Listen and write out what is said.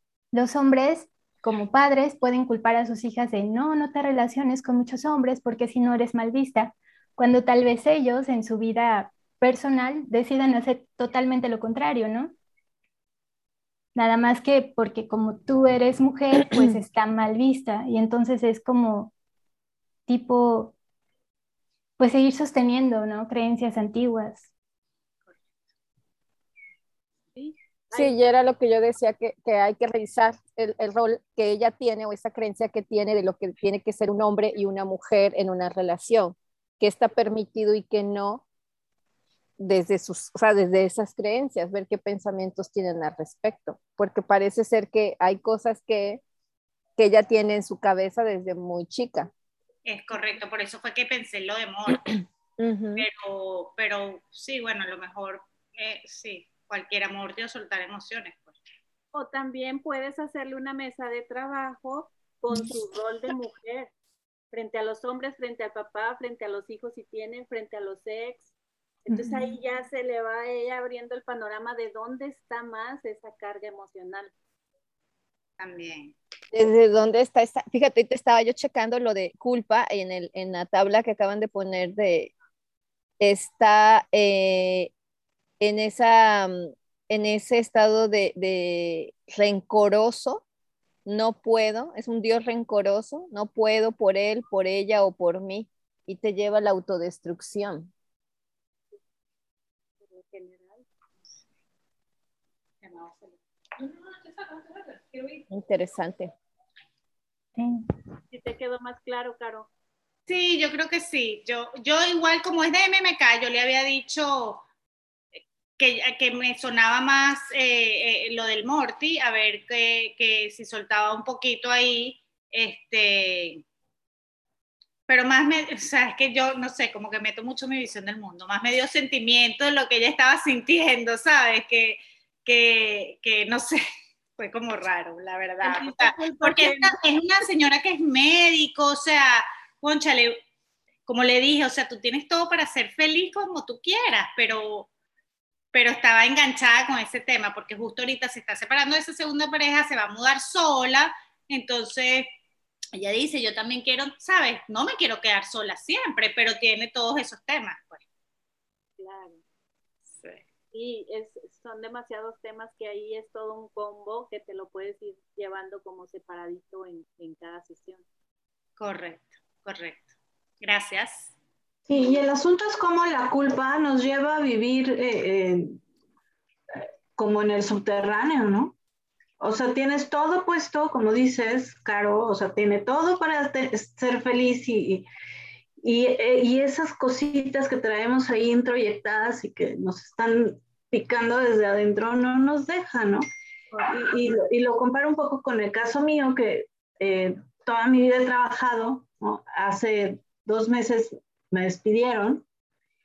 los hombres como padres pueden culpar a sus hijas de no, no te relaciones con muchos hombres porque si no eres mal vista, cuando tal vez ellos en su vida personal decidan hacer totalmente lo contrario, ¿no? Nada más que porque como tú eres mujer, pues está mal vista y entonces es como tipo, pues seguir sosteniendo, ¿no? Creencias antiguas. Sí, y era lo que yo decía, que, hay que revisar el, el, rol que ella tiene o esa creencia que tiene de lo que tiene que ser un hombre y una mujer en una relación, que está permitido y que no, desde, sus, o sea, desde esas creencias, ver qué pensamientos tienen al respecto, porque parece ser que hay cosas que, que ella tiene en su cabeza desde muy chica. Es correcto, por eso fue que pensé en lo de amor. pero, pero sí, bueno, a lo mejor eh, sí, cualquier amor de soltar emociones. Pues. O también puedes hacerle una mesa de trabajo con su rol de mujer, frente a los hombres, frente al papá, frente a los hijos si tienen, frente a los ex, entonces ahí ya se le va a ella abriendo el panorama de dónde está más esa carga emocional. También. ¿Desde dónde está esta? Fíjate, te estaba yo checando lo de culpa en, el, en la tabla que acaban de poner de, está eh, en, esa, en ese estado de, de rencoroso, no puedo, es un Dios rencoroso, no puedo por él, por ella o por mí, y te lleva a la autodestrucción. Interesante. Si te quedó más claro, Caro. Sí, yo creo que sí. Yo, yo igual como es de MMK, yo le había dicho que, que me sonaba más eh, eh, lo del Morty, a ver que, que, si soltaba un poquito ahí, este, pero más me, o sea, es que yo, no sé, como que meto mucho mi visión del mundo, más me dio sentimiento de lo que ella estaba sintiendo, ¿sabes? Que, que, que no sé, fue como raro, la verdad. porque es una señora que es médico, o sea, conchale, como le dije, o sea, tú tienes todo para ser feliz como tú quieras, pero, pero estaba enganchada con ese tema, porque justo ahorita se está separando de esa segunda pareja, se va a mudar sola, entonces ella dice, yo también quiero, ¿sabes? No me quiero quedar sola siempre, pero tiene todos esos temas, pues. Claro. Sí. es, son demasiados temas que ahí es todo un combo que te lo puedes ir llevando como separadito en, en cada sesión. Correcto, correcto. Gracias. Sí, y el asunto es cómo la culpa nos lleva a vivir eh, eh, como en el subterráneo, ¿no? O sea, tienes todo puesto, como dices, Caro, o sea, tiene todo para ser feliz y, eh, y, esas cositas que traemos ahí introyectadas y que nos están picando desde adentro no nos dejan, ¿no? Y, y, lo comparo un poco con el caso mío, que eh, toda mi vida he trabajado, ¿no? hace dos meses me despidieron